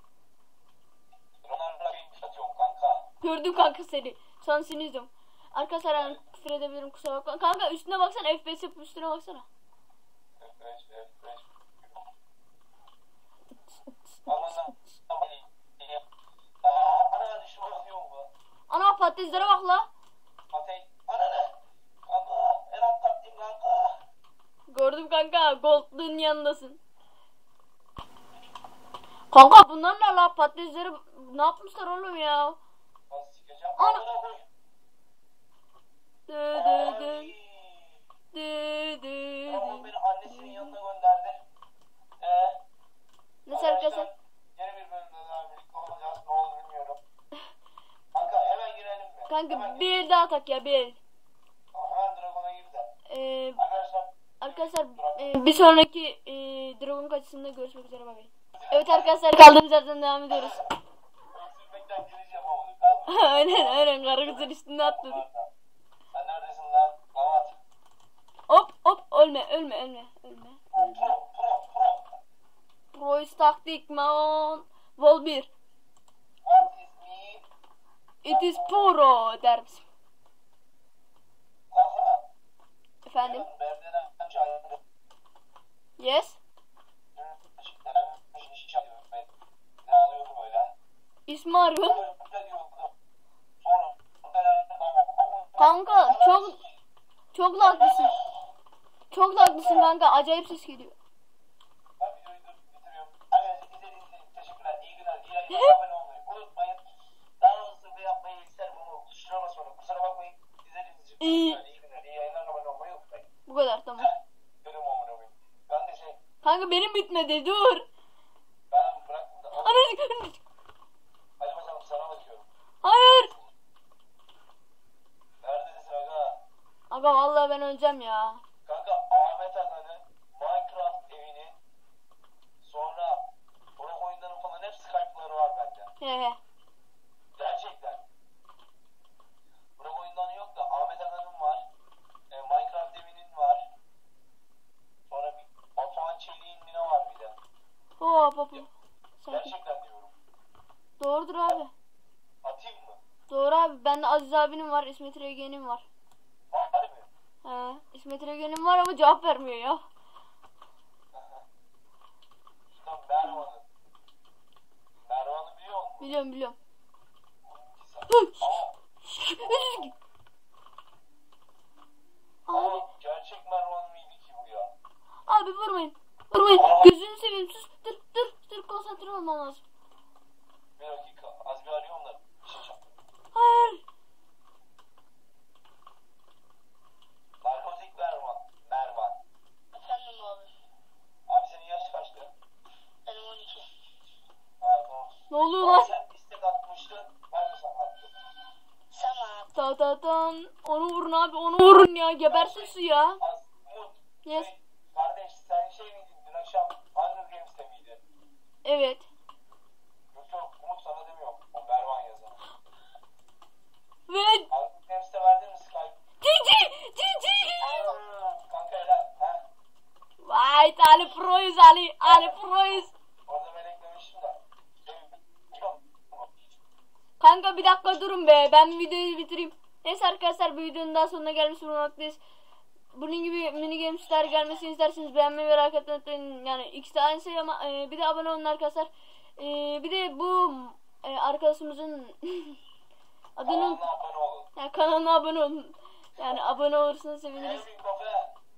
Onlarla bir atıyorum kanka. Gördüm kanka seni. Sonra seni izliyorum. Arkadaşlar ben küfür edebilirim kusura bakma. Kanka üstüne baksana FPS üstüne baksana. F5, F5. Anana. Aa, Ana patateslere bak la. Gördüm kanka. Gold'un yanındasın. Kanka bunlar ne la patatesleri ne yapmışlar oğlum ya? Ana. Dı dı dı. Dı dı dı. beni annesinin yanına gönderdi. Ee, Nasıl arkadaşlar? Yeni bir bölümde daha birlikte olacağız. Ne olur bilmiyorum. Kanka hemen girelim mi? Kanka hemen bir el daha tak ya bir hemen Dragon'a gir de. Ee, Arkadaşlar Arkadaşlar e, bir sonraki e, Dragon kaçışında görüşmek üzere bay bay. Evet arkadaşlar kaldığımız yerden devam ediyoruz. aynen aynen karı kızın üstünde atladık. Sen neredesin lan? Gavat. Hop hop ölme ölme ölme ölme. Pro pro pro. Prois taktik man. Vol 1. What is me? It is puro der misin? Efendim? Yes. İsmi arıyor. Kanka çok çok haklısın. Çok haklısın kanka. Acayip ses geliyor. Ben videoyu dur bitiriyorum. Evet izlediğiniz için teşekkürler. İyi günler. İyi yayınlar. Abone olmayı unutmayın. Daha hızlı bir yapmayı isterim ama tuşlara basmadım. Kusura bakmayın. İzlediğiniz için İyi. teşekkürler. İyi günler. İyi yayınlar. Abone olmayı unutmayın. Bu kadar tamam. Görüm amına koyayım. Ben de şey Kanka benim bitmedi dur. ben bıraktım da. Anacık. Hadi bakalım sana bakıyorum. Hayır. Neredesin aga? Ben öleceğim ya. Kanka Ahmet Agan'ı, Minecraft evini, sonra Burak oyunların falan hep Skype'ları var bende. He. Gerçekten. Burak oyundan yok da Ahmet Agan'ın var. E, Minecraft evinin var. Sonra bir Batuhan Çelik'in mi ne var bir de. Hop. Sanki. Gerçekten diyorum. Doğrudur abi. Atayım mı? Doğru abi. Bende Aziz abinin var. İsmet Regen'in var. He. İsmet Regen'in var ama cevap vermiyor ya. İşte Mervan'ın. Mervan'ı biliyor musun? Biliyorum biliyorum. Abi. ama gerçek Mervan mıydı ki bu ya? Abi vurmayın. Vurmayın. Gözünü seveyim. Sus. Dur dur. Dur konsantre olmam lazım. Bir dakika. Az bir arıyorum da. Bir şey çaktım. Hayır. Narkotik Mervan. Mervan. Efendim abi. Abi senin yaş kaçtı? Benim 12. Ha tamam. Ne oluyor Ama lan? sen istek atmıştın. Ben mi sana attım? Sen abi. Ta ta tan. Onu vurun abi. Onu vurun ya. Gebersin su ya. Yes. Şey, kardeş sen şey miydin dün akşam Hunger Games'te miydin? Evet. Yok yok Umut sana demiyorum. O Mervan yazan. Ve Hunger Games'te verdin mi Skype? cici cici. Kanka helal. He? Vay Ali Proyuz Ali. Ali Proyuz. Orada ben eklemiştim de. Şey, yok. Kanka bir dakika durun be. Ben videoyu bitireyim. Neyse arkadaşlar bu videonun daha sonuna gelmiş bulunmaktayız. Bunun gibi mini gamesler gelmesini isterseniz beğenmeyi ve like atmayı unutmayın. Yani ikisi de aynı şey ama e, bir de abone olun arkadaşlar. E, bir de bu e, arkadaşımızın adını Kanalına abone olun. yani kanalına abone olun. Yani abone olursanız seviniriz.